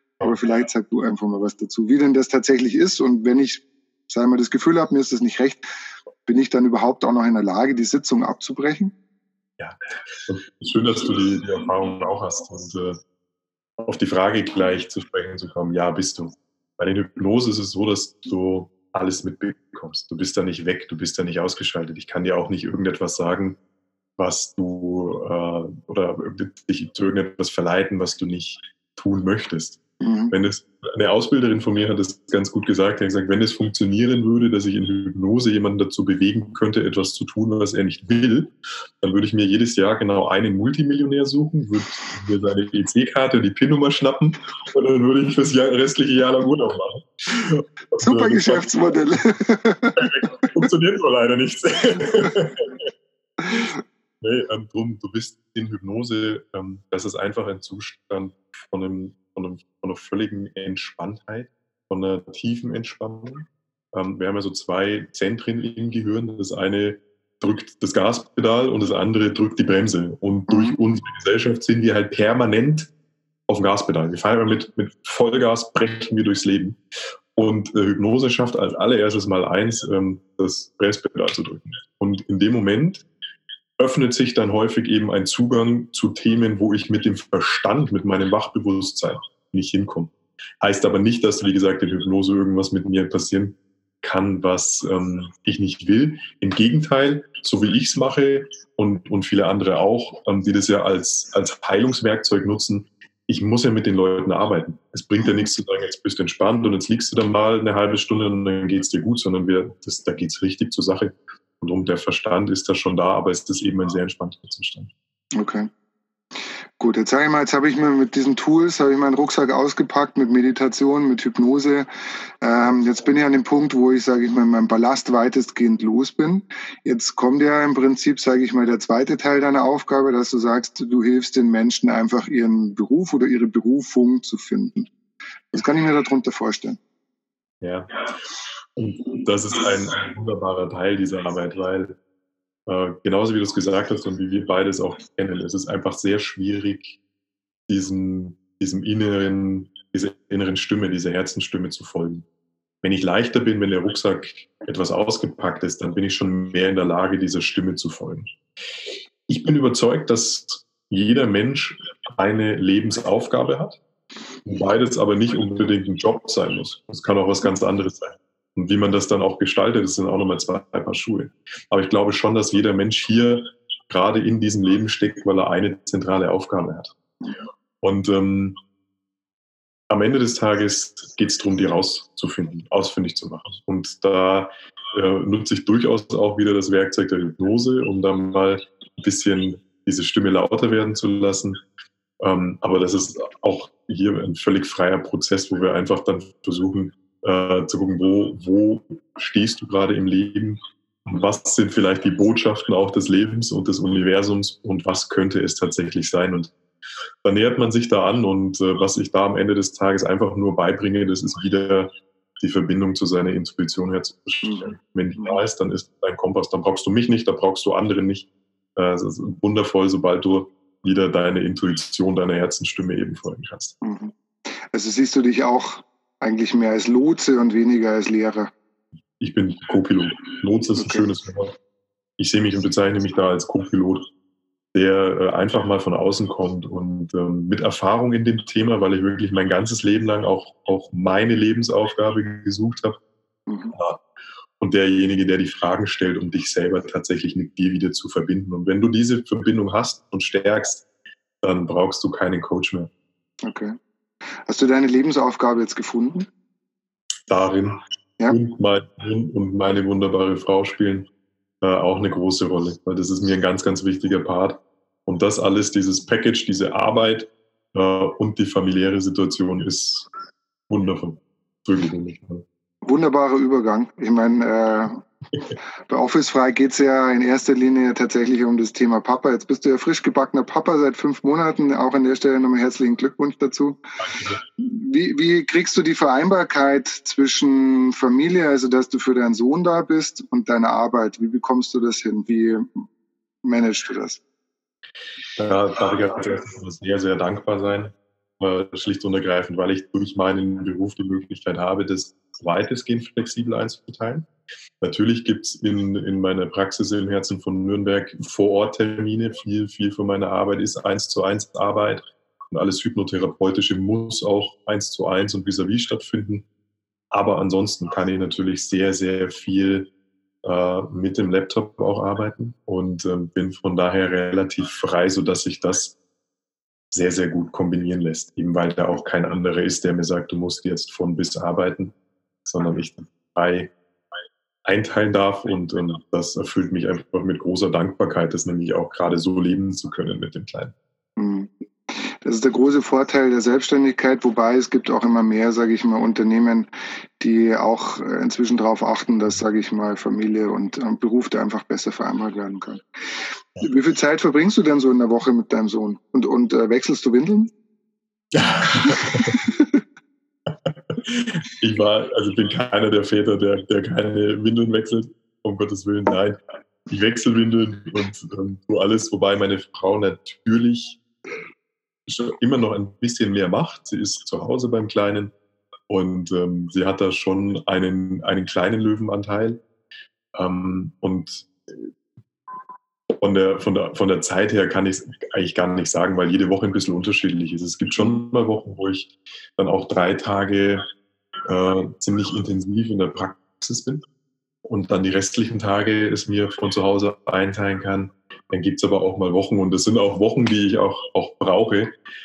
aber vielleicht sag du einfach mal was dazu, wie denn das tatsächlich ist. Und wenn ich, sagen wir, das Gefühl habe, mir ist das nicht recht, bin ich dann überhaupt auch noch in der Lage, die Sitzung abzubrechen? Ja, schön, dass du die, die Erfahrung auch hast. Und äh, auf die Frage gleich zu sprechen zu kommen, ja, bist du. Bei der Hypnose ist es so, dass du alles mitbekommst. Du bist da nicht weg, du bist da nicht ausgeschaltet. Ich kann dir auch nicht irgendetwas sagen, was du äh, oder dich zu irgendetwas verleiten, was du nicht tun möchtest. Mhm. Wenn es eine Ausbilderin von mir hat es ganz gut gesagt, er hat gesagt, wenn es funktionieren würde, dass ich in Hypnose jemanden dazu bewegen könnte, etwas zu tun, was er nicht will, dann würde ich mir jedes Jahr genau einen Multimillionär suchen, würde mir seine EC-Karte, die PIN-Nummer schnappen und dann würde ich das restliche Jahr lang Urlaub machen. Super und, Geschäftsmodell. Funktioniert wohl leider nicht. nee, ähm, drum, du bist in Hypnose, ähm, das ist einfach ein Zustand von einem von, einem, von einer völligen Entspanntheit, von einer tiefen Entspannung. Ähm, wir haben ja so zwei Zentren im Gehirn. Das eine drückt das Gaspedal und das andere drückt die Bremse. Und durch unsere Gesellschaft sind wir halt permanent auf dem Gaspedal. Wir fahren mit, mit Vollgas, brechen wir durchs Leben. Und äh, Hypnose schafft als allererstes mal eins, ähm, das Bremspedal zu drücken. Und in dem Moment öffnet sich dann häufig eben ein Zugang zu Themen, wo ich mit dem Verstand, mit meinem Wachbewusstsein nicht hinkomme. Heißt aber nicht, dass, wie gesagt, in Hypnose irgendwas mit mir passieren kann, was ähm, ich nicht will. Im Gegenteil, so wie ich es mache und, und viele andere auch, ähm, die das ja als, als Heilungswerkzeug nutzen, ich muss ja mit den Leuten arbeiten. Es bringt ja nichts zu sagen, jetzt bist du entspannt und jetzt liegst du da mal eine halbe Stunde und dann geht es dir gut, sondern wir, das, da es richtig zur Sache. Und um der Verstand ist da schon da, aber es ist eben ein sehr entspannter Zustand. Okay. Gut, jetzt sage ich mal, jetzt habe ich mir mit diesen Tools, habe ich meinen Rucksack ausgepackt mit Meditation, mit Hypnose. Ähm, jetzt bin ich an dem Punkt, wo ich, sage ich mal, mein Ballast weitestgehend los bin. Jetzt kommt ja im Prinzip, sage ich mal, der zweite Teil deiner Aufgabe, dass du sagst, du hilfst den Menschen einfach ihren Beruf oder ihre Berufung zu finden. Was kann ich mir darunter vorstellen? Ja, und das ist ein, ein wunderbarer Teil dieser Arbeit, weil äh, genauso wie du es gesagt hast und wie wir beides auch kennen, es ist einfach sehr schwierig, diesem, diesem inneren, dieser inneren Stimme, dieser Herzenstimme zu folgen. Wenn ich leichter bin, wenn der Rucksack etwas ausgepackt ist, dann bin ich schon mehr in der Lage, dieser Stimme zu folgen. Ich bin überzeugt, dass jeder Mensch eine Lebensaufgabe hat, beides aber nicht unbedingt ein Job sein muss. Es kann auch was ganz anderes sein. Und wie man das dann auch gestaltet, das sind auch nochmal zwei Paar Schuhe. Aber ich glaube schon, dass jeder Mensch hier gerade in diesem Leben steckt, weil er eine zentrale Aufgabe hat. Und ähm, am Ende des Tages geht es darum, die rauszufinden, ausfindig zu machen. Und da äh, nutze ich durchaus auch wieder das Werkzeug der Hypnose, um dann mal ein bisschen diese Stimme lauter werden zu lassen. Ähm, aber das ist auch hier ein völlig freier Prozess, wo wir einfach dann versuchen, äh, zu gucken, wo, wo stehst du gerade im Leben, was sind vielleicht die Botschaften auch des Lebens und des Universums und was könnte es tatsächlich sein. Und da nähert man sich da an und äh, was ich da am Ende des Tages einfach nur beibringe, das ist wieder die Verbindung zu seiner Intuition herzustellen. Wenn die da ist, dann ist dein Kompass, dann brauchst du mich nicht, da brauchst du andere nicht. Äh, es ist wundervoll, sobald du wieder deine Intuition, deiner Herzenstimme eben folgen kannst. Mhm. Also siehst du dich auch eigentlich mehr als Lotse und weniger als Lehrer. Ich bin Co-Pilot. Lotse ist okay. ein schönes Wort. Ich sehe mich und bezeichne mich da als Co-Pilot, der äh, einfach mal von außen kommt und ähm, mit Erfahrung in dem Thema, weil ich wirklich mein ganzes Leben lang auch, auch meine Lebensaufgabe gesucht habe. Mhm. Ja. Und derjenige, der die Fragen stellt, um dich selber tatsächlich mit dir wieder zu verbinden. Und wenn du diese Verbindung hast und stärkst, dann brauchst du keinen Coach mehr. Okay. Hast du deine Lebensaufgabe jetzt gefunden? Darin. Ja? Und, mein, und meine wunderbare Frau spielen äh, auch eine große Rolle, weil das ist mir ein ganz, ganz wichtiger Part. Und das alles, dieses Package, diese Arbeit, äh, und die familiäre Situation ist wundervoll. Wirklich wundervoll. Wunderbarer Übergang. Ich meine, äh, bei Office Frei geht es ja in erster Linie tatsächlich um das Thema Papa. Jetzt bist du ja frisch gebackener Papa seit fünf Monaten. Auch an der Stelle nochmal herzlichen Glückwunsch dazu. Wie, wie kriegst du die Vereinbarkeit zwischen Familie, also dass du für deinen Sohn da bist, und deiner Arbeit? Wie bekommst du das hin? Wie managst du das? Da darf ich als erstes sehr, sehr dankbar sein. Äh, schlicht und ergreifend, weil ich durch meinen Beruf die Möglichkeit habe, das weitestgehend flexibel einzuteilen. Natürlich gibt es in, in meiner Praxis im Herzen von Nürnberg Vor-Ort-Termine. Viel, viel von meiner Arbeit ist eins zu eins Arbeit. Und alles Hypnotherapeutische muss auch eins zu eins und vis-à-vis -vis stattfinden. Aber ansonsten kann ich natürlich sehr, sehr viel äh, mit dem Laptop auch arbeiten und äh, bin von daher relativ frei, sodass sich das sehr, sehr gut kombinieren lässt. Eben weil da auch kein anderer ist, der mir sagt, du musst jetzt von bis arbeiten, sondern ich frei einteilen darf und, und das erfüllt mich einfach mit großer Dankbarkeit, das nämlich auch gerade so leben zu können mit dem Kleinen. Mhm. Das ist der große Vorteil der Selbstständigkeit, wobei es gibt auch immer mehr, sage ich mal, Unternehmen, die auch äh, inzwischen darauf achten, dass, sage ich mal, Familie und Beruf da einfach besser vereinbart werden kann. Wie viel Zeit verbringst du denn so in der Woche mit deinem Sohn? Und, und äh, wechselst du Windeln? ich war, also bin keiner der Väter, der, der keine Windeln wechselt. Um Gottes Willen, nein. Ich wechsle Windeln und ähm, tue alles, wobei meine Frau natürlich immer noch ein bisschen mehr macht. Sie ist zu Hause beim Kleinen und ähm, sie hat da schon einen, einen kleinen Löwenanteil. Ähm, und von der, von, der, von der Zeit her kann ich es eigentlich gar nicht sagen, weil jede Woche ein bisschen unterschiedlich ist. Es gibt schon mal Wochen, wo ich dann auch drei Tage äh, ziemlich intensiv in der Praxis bin und dann die restlichen Tage es mir von zu Hause einteilen kann. Dann gibt es aber auch mal Wochen und es sind auch Wochen, die ich auch, auch brauche,